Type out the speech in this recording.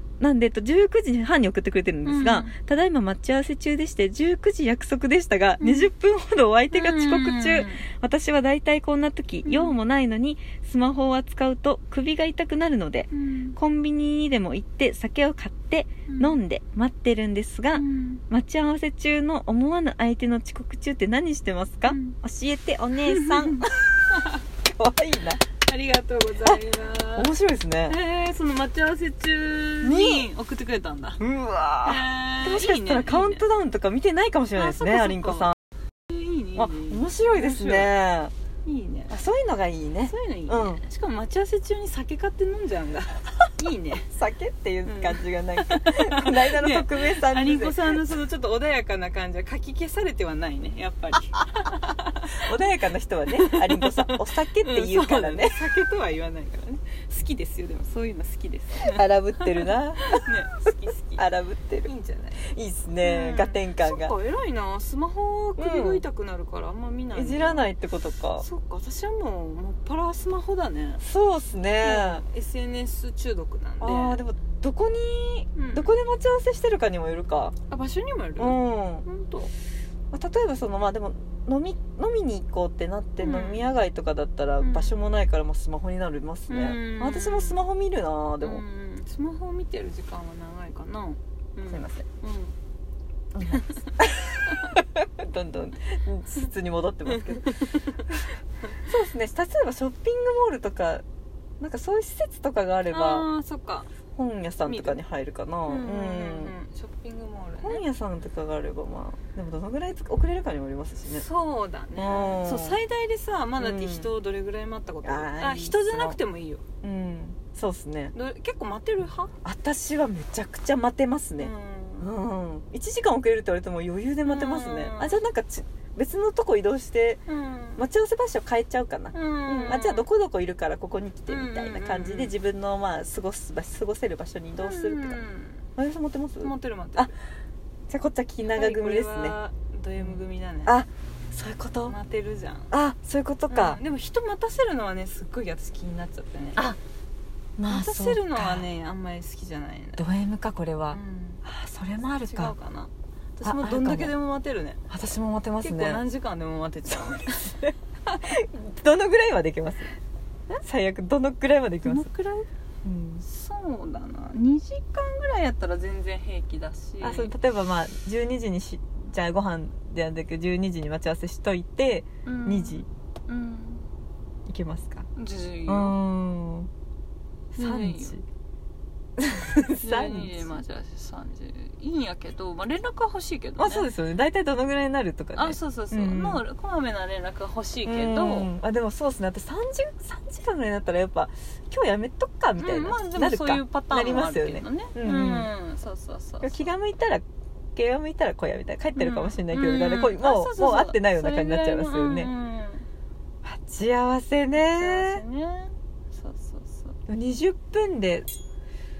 なんで、えっと、19時半に送ってくれてるんですが、うんただいま待ち合わせ中でして19時約束でしたが、うん20分ほどお相手が遅刻中、うん私は大体こんな時、うん用もないのにスマホを扱うと首が痛くなるのでうんコンビニにでも行って酒を買ってうん飲んで待ってるんですが、うん待ち合わせ中の思わぬ相手の遅刻中って何してますか、うん教えてお姉さ ん可愛いありがとうございま面白いですねすえー、その待ち合わせ中に送ってくれたんだうわーえーもしかしたらカウントダウンとか見てないかもしれないですね、あそっかそっかアリンコさん。いいねいいねあ、面白いですね。いいねいいねあ、そういうのがいいね。そういうのいいね、しかも待ち合わせ中に酒買って飲んじゃうんだいいね酒っていう感じがなんか、この間のね特命さアんリでンコさんのそのちょっと穏やかな感じはかき消されてはないねやっぱり穏やかな人はね、アリンコ さん、お酒って言うからんね。そだ酒とは言わないからね好きですよでもそういうの好きですね荒ぶってるな。好き好き荒ぶってるい。いんじゃないいいっすね、うんガテン感がそっ。か偉いなスマホ首が痛くなるからあんま見ない、いじらないいってことか。そっか私はもうもっぱらスマホだねそうっすね。もう SNS 中毒なんであー、でも、どこに、うんどこで待ち合わせしてるかにもよるか。あ場所にもよる、うほんん。と、本まあ例えばそのまあでも飲み飲みに行こうってなって、うん飲み屋街とかだったらうん場所もないからまあスマホになりますね、うん私もスマホ見るなでも、うんスマホを見てる時間は長いかな、うん、すいません うどんどん施設に戻ってますけど そうですね例えばショッピングモールとかなんかそういう施設とかがあれん、ばああーそっか本屋さんとかに入るかなううんうんうんんショッピングモール、ね、本屋さんとかがあればまあでもどのぐらい遅れるかにもよりますしねそうだうんねそう最大でさまだって人をどれぐらい待ったことある、うんあーあいい人じゃなくてもいいようんそうですねど結構待てる派私はめちゃくちゃ待てますね、うんうん、1時間遅れるって言われても余裕で待てますねうんあじゃあなんかち別のとこ移動してうん待ち合わせ場所変えちゃうかな、うんうんあじゃあどこどこいるからここに来てみたいな感じうんうんうんで自分のまあ過ごす場過ごせる場所に移動するってかあやさん持ってますうん持ってる持ってるあじゃあこっちは聞き長組ですはいこねれはド M 組だねあそういうこと待てるじゃんあそういうことかうん、でも人待たせるのはねすっごい私気になっちゃってねあまあ待たそうかせるのはねあんまり好きじゃないねド M かこれは、うんあそれもある違うかかなあ私もどんだけでも待てるね私も待てます結構ね何時間でも待てちゃうどのぐらいはできます最悪どのぐらいまでいきどまのす、くらいうんそうだな2時間ぐらいやったら全然平気だしあそう例えばまあ12時にしじゃあご飯じゃなく12時に待ち合わせしといて、うん2時うん行けますか全然いうーいよん全然い 3い時3よ12時まあじゃあ30いいんやけど、まあ、連絡は欲しいけど、ね、まあそうですよね大体どのぐらいになるとかねあそうそうそう、うんのこまめな連絡は欲しいけうど、んあでもそうですね私 3, 3時間ぐらいになったらやっぱ今日やめとくかみたいな、うんまあでなもるそういうかパターンもあるけどねううんん、うそうそうそう気が向いたら気が向いたら来いやみたいな帰ってるかもしれないけど、うん誰来いんもあそううそうそうもう会ってないような感じになっちゃいますよね、それぐらいのうんうん待ち合わせ幸せねねそうそうそう20分で